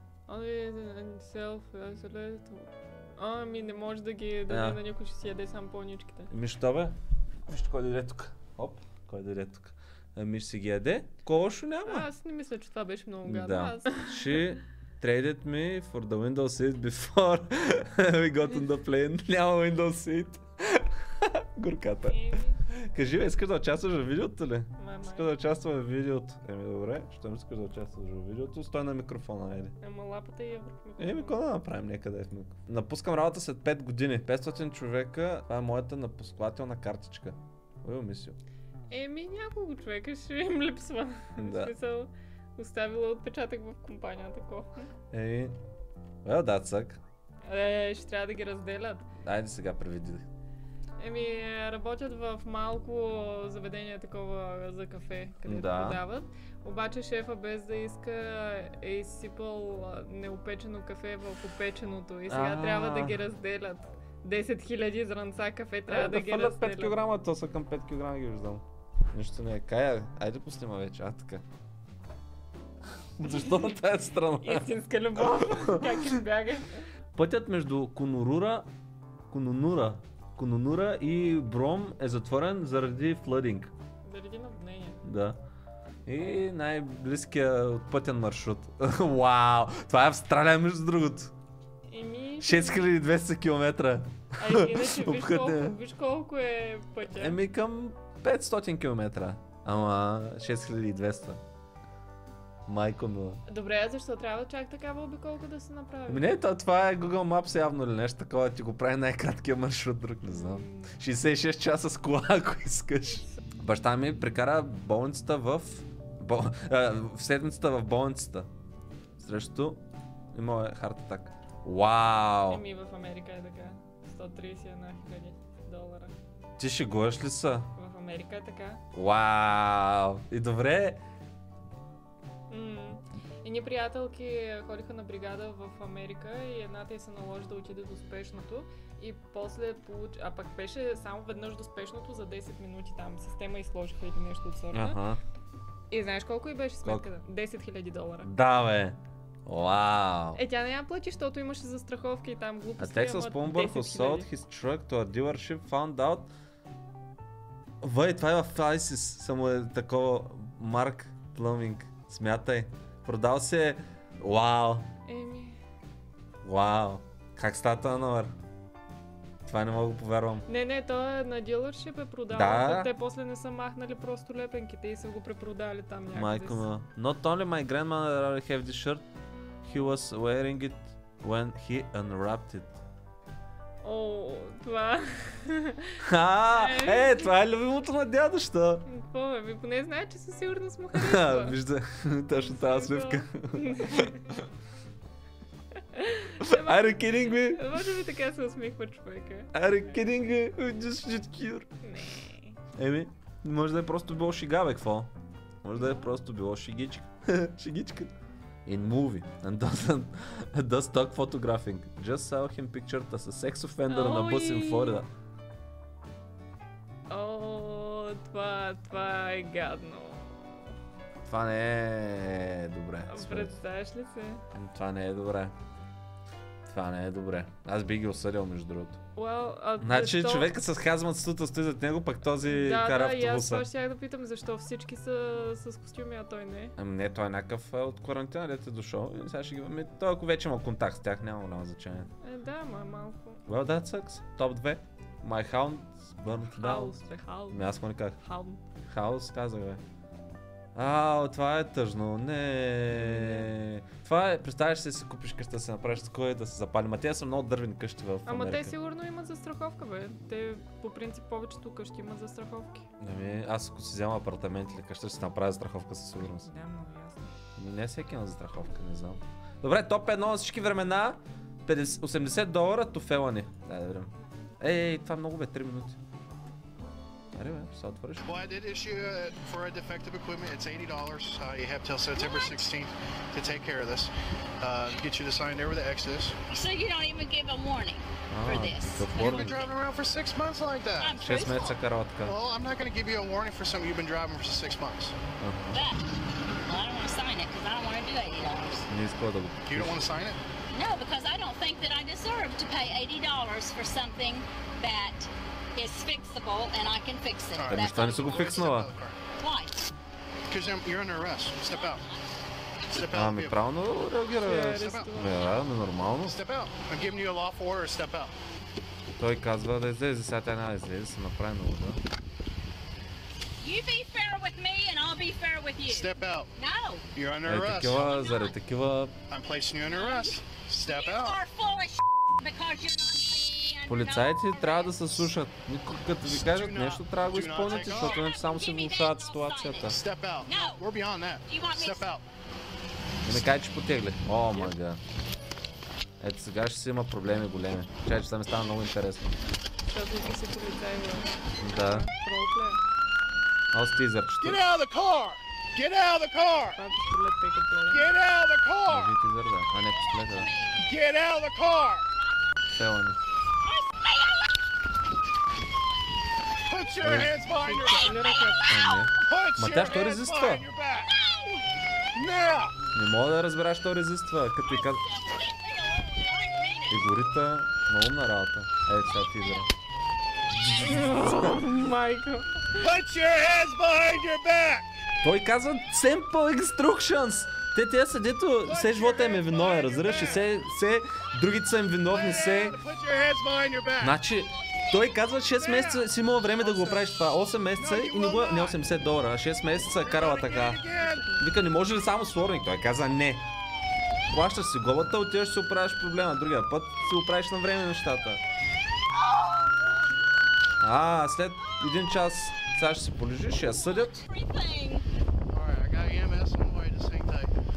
Ами, изолето. Ами, не може да ги даде Да. на някой, ще си яде сам пълничките. Ми що бе? Вижте кой дойде тук. Оп, кой дойде тук. Ами ще си ги яде. Кошо няма. Аз не мисля, че това беше много гадно. Да. Аз... Traded me for the Windows seat before we got on the plane. Няма Windows seat. Горката. Еми, Кажи, бе, искаш да участваш в видеото ли? май, Искаш да участваш в видеото. Еми добре, щом искаш да участваш в видеото, стой на микрофона, айде. Ама лапата е върху Еми, микрофона. какво да направим някъде в микрофон? Напускам работа след 5 години. 500 човека, това е моята напускателна картичка. Ой, мисио. Еми, няколко човека ще им липсва. Да. Смисъл, оставила отпечатък в компанията. Еми, well, that suck. Е, ще трябва да ги разделят. Айде сега преведи. Еми, работят в малко заведение такова за кафе, където Да. продават. Обаче шефа без да иска е изсипал а, неопечено кафе в опеченото и сега А. трябва да ги разделят. 10 000 зранца кафе трябва Е, да, ги фърлят 5 разделят. кг, то са към 5 кг ги виждам. Нищо не е. Кая, айде пуснима вече, а така. Защо на тази страна? Истинска любов. как избяга. Пътят между Конурура, Конунура, Конунура и Бром е затворен заради флъдинг. Заради наводнение. Да. И най-близкия пътен маршрут. Вау! Това е Австралия, между другото. Еми, 6200 км. а иначе виж колко, виж колко е пътя. Еми към 500 км. Ама 6200. Майко мила. Добре, а защо трябва чак такава обиколка да се направи? Ами не, то, това е Google Maps явно или нещо такова, ти го прави най-краткия маршрут, друг не знам. 66 часа с кола, ако искаш. Баща ми прекара болницата в... Бо... а, в седмицата в болницата. Срещу... Имал е харт атак. Вау! Еми в Америка е така. 131 хиляди долара. Ти шегуваш ли са? В Америка е така. Вау! И добре, М. Едни приятелки ходиха на бригада в Америка и едната й се наложи да отиде до спешното и после получи... А пък беше само веднъж до спешното за 10 минути там. Система и сложиха или нещо от сорта. Аха. И знаеш колко и беше сметката? 10 000 долара. Да, бе. Вау. Е, тя не я плати, защото имаше застраховки и там A глупости. Texas ама plumber 10 who sold 000. his truck to a dealership found out Вай, това е в ISIS, само е такова Марк Плъминг. Смятай. Продал се Вау, Еми... вау. Как става този номер? Това не мога да повярвам. Не, не, то е на дилършип е продавал, Да. те после не са махнали просто лепенките и са го препродали там някъде. Майко мила. Not only my grandmother have this shirt, he was wearing it when he unwrapped it. О, това... А, е, това е любимото на дядоща. Какво бе, ви поне знае, че със сигурност му Ха, харесва. Вижда, точно тази свивка. Are you kidding me? Може би така се усмихва човека. Are you kidding me? We just shit cure. Не. Еми, може да е просто било шига, бе, какво? Може да е просто било шигичка. Шигичка. In movie and doesn't does stock photographing. Just saw him pictured as a sex offender on a bus in. Florida. Това, това е гадно. Това не е добре. Представяш ли се? Това не е добре. Това не е добре. Аз би ги осъдил, между другото. Well, а Значи защо- човека с хазмат стута стои зад него, пък този Да, кара да, и аз автобуса. това щях да питам, защо всички са с костюми, а той не. Ами не, той е някакъв от карантина, дете е дошъл. И сега ще ги... Ами, той ако вече има контакт с тях, няма голямо значение. Е, да, ма малко. Well, that sucks. Топ 2. My hound burned down. Хаос, бе, хаос. Ами аз му не казах. Хаос. Хаос казах, бе. А, това е тъжно. Не. Това е, представяш се, си купиш къща, да се направиш такова и да се запали. Ма те са много дървени къщи в Ама Америка. те сигурно имат застраховка, бе. Те по принцип повечето къщи имат застраховки. Ами, аз ако си взема апартамент или къща, ще си направя страховка със сигурност. Да, много ясно. Ами не всеки има застраховка, не знам. Добре, топ едно на всички времена. 50, 80 долара туфелани. Дай да Ей, това много бе, 3 минути. Аре бе, отвориш. Well, I did issue for a defective equipment. It's $80. Uh, you have till September 16th to take care of this. Uh, get you to sign there with the Exodus. So you don't even give a warning. Ah, for this. You've been driving around for six months like that. I'm месеца коротко. Well, I'm not going to give you a warning for something you've been driving for six months. Okay. Well, I don't want to sign it because I don't want to do $80. You don't want to sign it? No, because I don't think that I deserve to pay $80 for something that is fixable and I can fix it. That's не станется фиксного. Why? Because you're under arrest. Step out. Step out. Ами правилно реагира. Да, нормално. Step out. I'm giving you a law order. Step out. Той казва да излезе, сега тя няма излезе, се направи на луда. You be fair with me and I'll be fair with you. Step out. No. You're under arrest. Е, такива, заради такива... I'm placing you under arrest. Полицайите трябва да се слушат. Никога като ви кажат нещо, трябва да го изпълните, защото иначе само си влушават ситуацията. Не ми кажа, че потегли. О, мага. Ето сега ще си има проблеми големи. Чай, че това ми става много интересно. Защото ти си полицай, бе. Да. Ролплея. Аз тизърчето. Get out of the car. Get out of the car. Е. Get out of the car. Get out of the car. Put your hands behind your back. Put your hands behind your back. Now. Не мога да разбера, що резиства. Като и каза... Игорита, много умна работа. Ето сега тизъра. Майко. Put your hands behind your back. Той казва Simple Instructions! Те тя са дето, все живота им е виновен, разбираш ли? Все, другите са им виновни, back. Значи, той казва 6 месеца си имал време да го правиш това. 8 месеца и не го... Не 80 долара, 6 месеца карала така. Вика, не може ли само сворник? Той каза не. Плащаш си глобата, отиваш си оправиш проблема. Другия път си оправиш на време нещата. А, след един час сега ще си полежиш, ще я съдят.